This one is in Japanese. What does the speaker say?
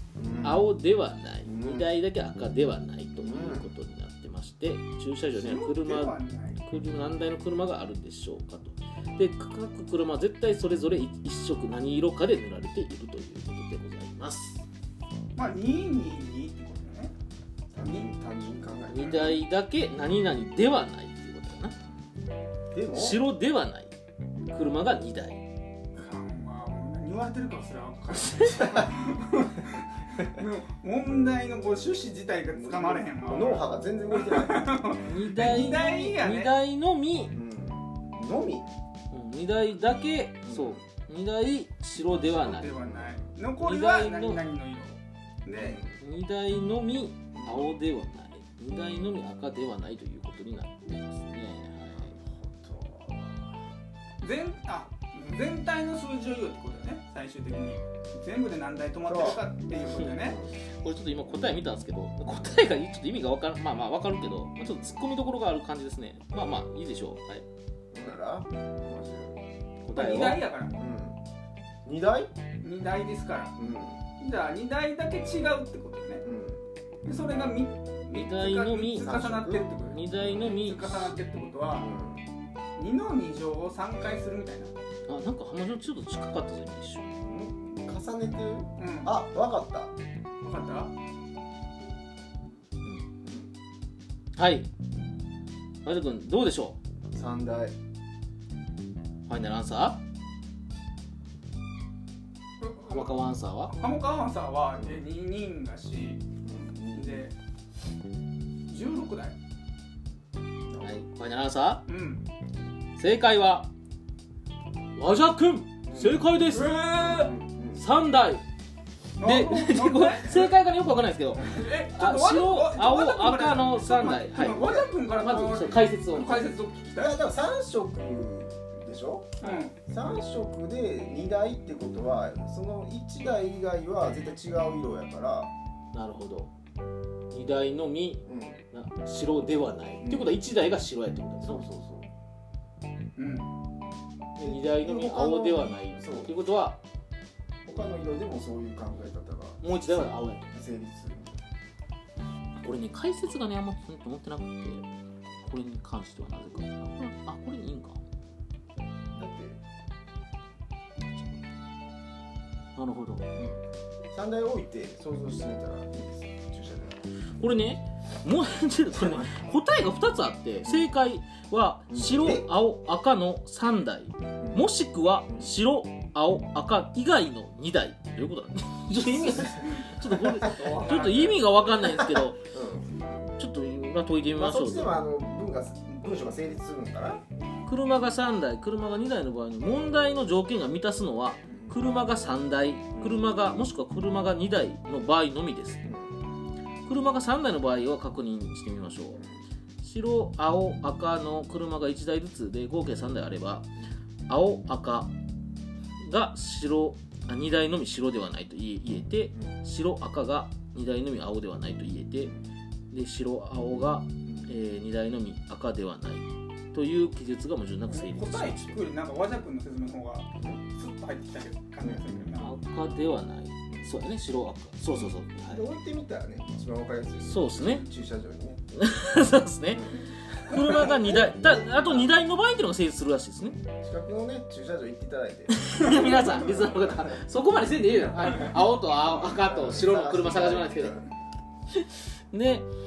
青ではないうん2台だけ赤ではないということになってまして駐車場には車車何台の車があるでしょうかとで各車は絶対それぞれ1色何色かで塗られているということでございますまあ222ってことだよね他人他人考え2台だけ何々ではないということだなでも白ではない車が2台勘はもう何言われてるかすら分からないでも問題のこう趣旨自体がつかまれへんわ脳波が全然動いてない、 2台二台やね二台のみうん、のみ2台だけそう2台白ではないではない残りは意外の何々の色で2台のみ青ではない2台のみ赤ではないということになっていますね、全あ全体の数字を言うってことだよね最終的に全部で何台止まってるかっていうことだよねはい、これちょっと今答え見たんですけど答えがちょっと意味がわからんまあまあわかるけどまあちょっと突っ込みどころがある感じですねまあまあいいでしょうはいだから答え2は台やからうん2台2台ですからうんじゃあ2台だけ違うってことだよねでそれが 3, 二台のみ重なってってこと2台のみ3つ重なってってことうはん2の2乗を3回するみたいなあなんか浜ちゃんちょっと近かったじゃん一瞬重ねてるうんあわかった分かったはい和田君どうでしょ3台うファイナルアンサー浜川アンサーは鴨川アンサーはで2人だしで16台はいファイナルアンサうんー正解は和田君正解でえす3台でこれ正解がよくわかんないですけどえちょっあと白わざ青赤の3台わざはわざ君からいまずそそのう解説を解説を聞きだたかいら3色でしょ3色で2台ってことはその1台以外は絶対違う色やから、なるほど2台のみうん、な白ではない、うんってことは1台が白やってことそうそううんうんで2台のみ青ではないそうってことはそう他の色でもそういう考え方がもう1台は青やと成立するこれね解説がねあんま本当持ってなくてこれに関してはなぜかあこれあこれいいんかだってなるほど3台置いて想像してみたらいいですよ駐これねもうちょっとこれね答えが2つあって正解は白え青赤の3台車でもしくは白青赤以外の2台どういうことだ ちょっと意味がちょっとこれちょっと意味が分かんないんですけどうんちょっと今解いてみままあしょそうっちではあの文が文章が成立するんかな車が3台車が2台の場合に問題の条件が満たすのは車が3台車がもしくは車が2台の場合のみです車が3台の場合を確認してみましょう白青赤の車が1台ずつで合計3台あれば青赤が白あ2台のみ白ではないと言え言えて白赤が2台のみ青ではないと言えてで白青が、え2台のみ赤ではないという記述が矛盾なく成立します答え聞くよりなんか和田君の説明の方がスッと入ってきたけど感じがするけどな赤ではないそうやね白赤そうそうそう、では置いてみたらね一番わかりやすいい、そうですね 駐車場にねそうですね車が2台 だあと2台の場合っていうのが成立するらしいですね近くのね駐車場行っていただいて 皆さん、リスナーの方、そこまでせんでいいよ。はい、青と青赤と白の車探してもらって きて。で、